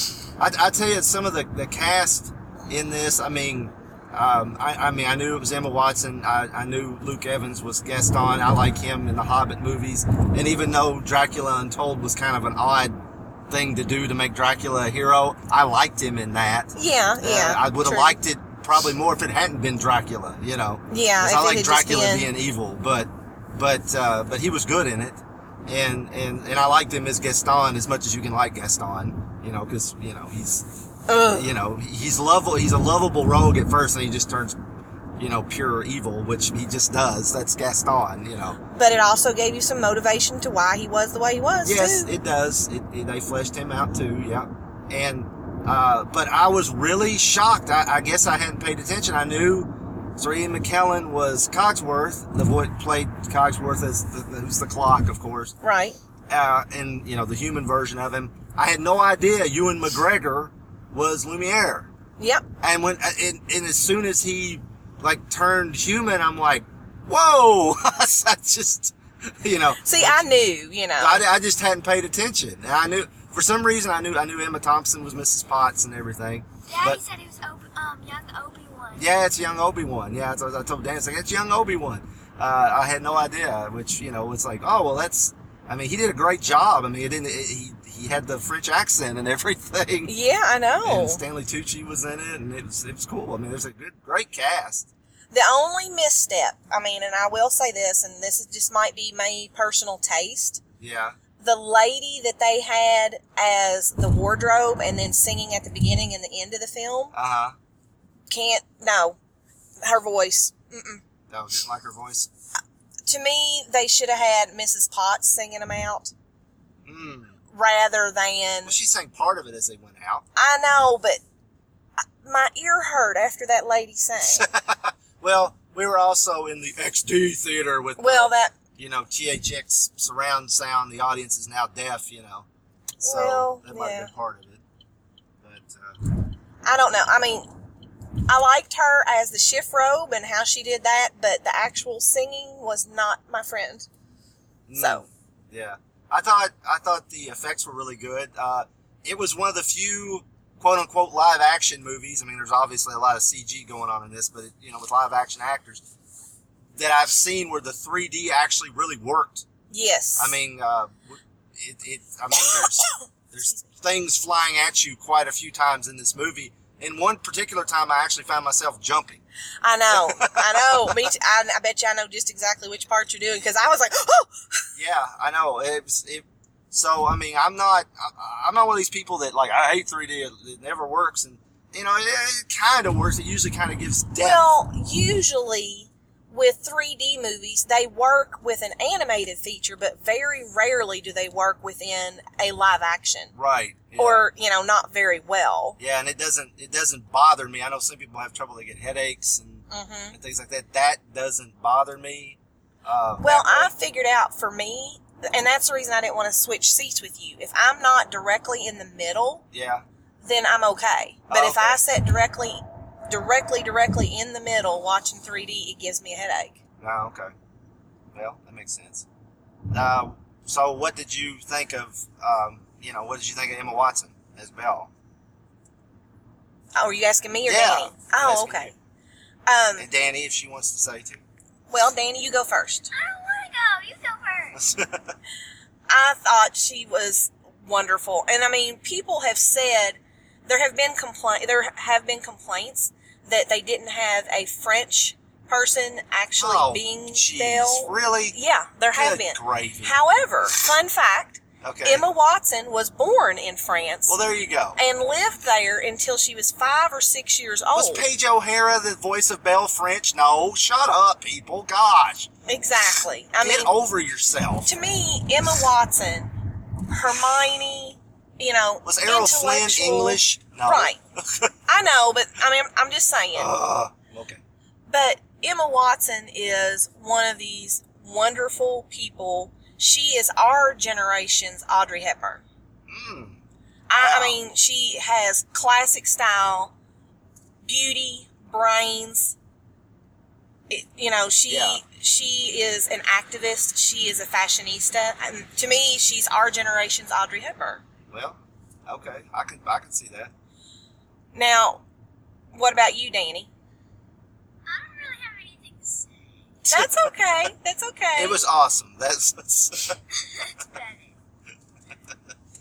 I, I tell you, some of the, the cast in this. I mean, um, I, I mean, I knew it was Emma Watson. I, I knew Luke Evans was guest on. I like him in the Hobbit movies, and even though Dracula Untold was kind of an odd thing to do to make Dracula a hero, I liked him in that. yeah, Uh, yeah. I would have true. liked it probably more if it hadn't been Dracula. You know. Yeah, 'Cause if I it like had just Dracula been- being evil, but but uh, but he was good in it, and and and I liked him as Gaston as much as you can like Gaston, you know, because you know he's Ugh. you know he's lovable, he's a lovable rogue at first, and he just turns you know pure evil, which he just does. That's Gaston, you know. But it also gave you some motivation to why he was the way he was Yes, too. it does. It, it, they fleshed him out too. Yeah, and uh, but I was really shocked. I, I guess I hadn't paid attention. I knew Sir Ian McKellen was Cogsworth, the voice played Cogsworth as the, who's the clock, of course, Right. uh, and you know the human version of him. I had no idea Ewan McGregor was Lumiere. Yep. And when uh, and, and as soon as he like turned human, I'm like, whoa! I just you know. See, I knew, you know. I, I just hadn't paid attention. And I knew for some reason I knew I knew Emma Thompson was Mrs. Potts and everything. Daddy But- said he was Ob- um, young Obi-Wan. Yeah, it's young Obi Wan. Yeah, that's what I told Dan. It's like it's young Obi Wan. Uh, I had no idea, which you know, it's like oh well, that's. I mean, he did a great job. I mean, it didn't. It, he he had the French accent and everything. yeah, I know. And Stanley Tucci was in it, and it was it was cool. I mean, there's a good great cast. The only misstep, I mean, and I will say this, and this is, just might be my personal taste, Yeah. the lady that they had as the wardrobe and then singing at the beginning and the end of the film Uh huh. can't no her voice mm-mm. No, didn't like her voice. to me they should have had mrs potts singing them out Mm. rather than Well, she sang part of it as they went out. i know but I- my ear hurt after that lady sang Well, we were also in the XD theater with well the, that you know THX surround sound. The audience is now deaf. You know, so Well, that might yeah. have been part of it. But uh, i don't know i mean i liked her as the shift robe and how she did that but the actual singing was not my friend So. mm, yeah, I thought I thought the effects were really good. Uh, it was one of the few quote unquote live action movies. I mean, there's obviously a lot of CG going on in this, but it, you know, with live action actors that I've seen where the 3D actually really worked. yes I mean, uh, it, it. I mean, there's there's things flying at you quite a few times in this movie. In one particular time, I actually found myself jumping. I know, I know. Me, t- I, I bet you I know just exactly which part you're doing because I was like, oh, Yeah, I know. It was it. So I mean, I'm not. I, I'm not one of these people that like I hate 3D. It, it never works, and you know, it, it kind of works. It usually kind of gives depth. well. Usually with 3D movies, they work with an animated feature, but very rarely do they work within a live action, right. yeah. or you know, not very well. yeah, and it doesn't. It doesn't bother me. I know some people have trouble. They get headaches and, hmm and things like that. That doesn't bother me. Uh, Well, that way. I figured out for me, and that's the reason I didn't want to switch seats with you. If I'm not directly in the middle, yeah. then I'm okay. But Oh, if I okay. sit directly, directly, directly in the middle watching 3D, it gives me a headache. Oh, okay. Well, that makes sense. Uh, so, what did you think of, um, you know, what did you think of Emma Watson as Belle? Oh, are you asking me or Yeah, Danny? Oh, Asking okay. you. Um, And Danny, if she wants to say too. well, Danny, you go first. I don't want to go. You go first. I thought she was wonderful, and I mean, people have said there have been complaint there have been complaints that they didn't have a French person actually oh, being jeez, Belle. really? Yeah, there have Good been. gravy. However, fun fact: okay. Emma Watson was born in France Well, there you go. and lived there until she was five or six years Was old. Paige O'Hara the voice of Belle French? No, shut up, people. Gosh, exactly. I get mean, over yourself. to me, Emma Watson, Hermione, you know, Was Errol Flynn intellectual- English? No. Right. I know, but I mean, I'm just saying. Ugh. okay. But Emma Watson is one of these wonderful people. She is our generation's Audrey Hepburn. Mm, I, I Wow. mean, she has classic style, beauty, brains. It, you know, she Yeah. she is an activist. She is a fashionista. And to me, she's our generation's Audrey Hepburn. well, okay. I can I can see that. Now, what about you, Danny? I don't really have anything to say That's okay. That's okay. It was awesome. That's, that's about it.